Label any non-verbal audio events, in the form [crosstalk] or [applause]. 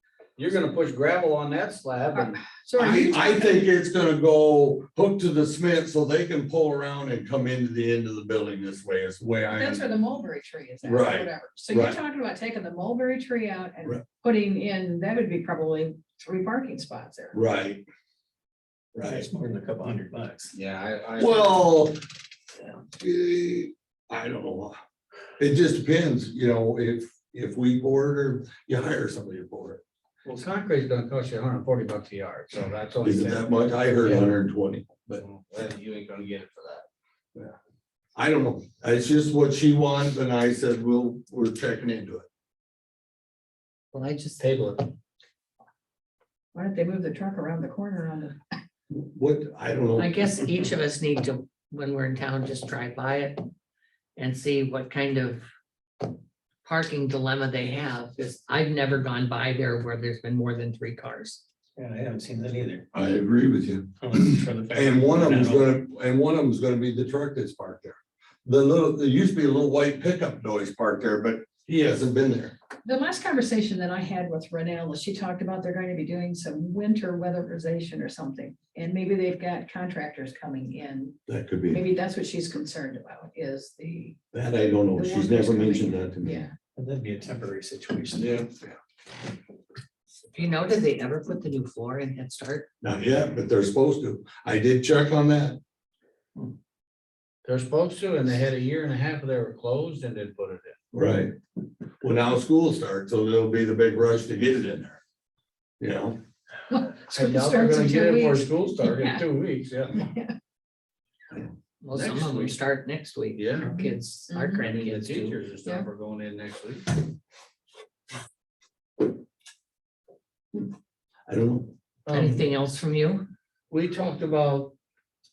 you're gonna push gravel on that slab and So are I, you I think it's gonna go hook to the Smith so they can pull around and come into the end of the building this way is the way I. am. That's where the mulberry tree is. at, or Right, whatever. So you're right. talking about taking the mulberry tree out Right. and putting in, that would be probably three parking spots there. Right. Right. It's more than a couple hundred bucks. Yeah, I, I. Well, eh, I don't know. It just depends, you know, if, if we board or you hire somebody to board. Well, concrete's gonna cost you hundred and forty bucks a yard, so that's only. Is it that much? I heard hundred and twenty, but Well, You ain't gonna get it for that. I don't know. It's just what she wants and I said, we'll, we're checking into it. well, I just, Table it. Why don't they move the truck around the corner on the? What, I don't I know. guess each of us need to, when we're in town, just drive by it and see what kind of parking dilemma they have, because I've never gone by there where there's been more than three cars. Yeah, I haven't seen [clears throat] that either. I agree with you. Unless for the fact- And one of them's No. gonna, and one of them's gonna be the truck that's parked there. The little, there used to be a little white pickup noise parked there, but he hasn't been there. The last conversation that I had with Renell, she talked about they're going to be doing some winter weatherization or something. And maybe they've got contractors coming in. That could be. Maybe that's what she's concerned about is the. That I don't know. the She's workers never coming mentioned in. that to me. Yeah, That'd be a temporary situation. Do you know, did they ever put the new floor in Head Start? Not yet, but they're supposed to. I did check on that. They're supposed to, and they had a year and a half, they were closed and didn't put it in. Right. Well, now school starts, so there'll be the big rush to get it in there. You know, I School doubt they're starts gonna in get two it before weeks. school starts in Yeah. two weeks, yeah. Well, some Next of them week. start next week. Yeah. Kids, our Mhm. grandkids Kids, do. teachers and stuff are going in next week. I don't know. Um, Anything else from you? we talked about,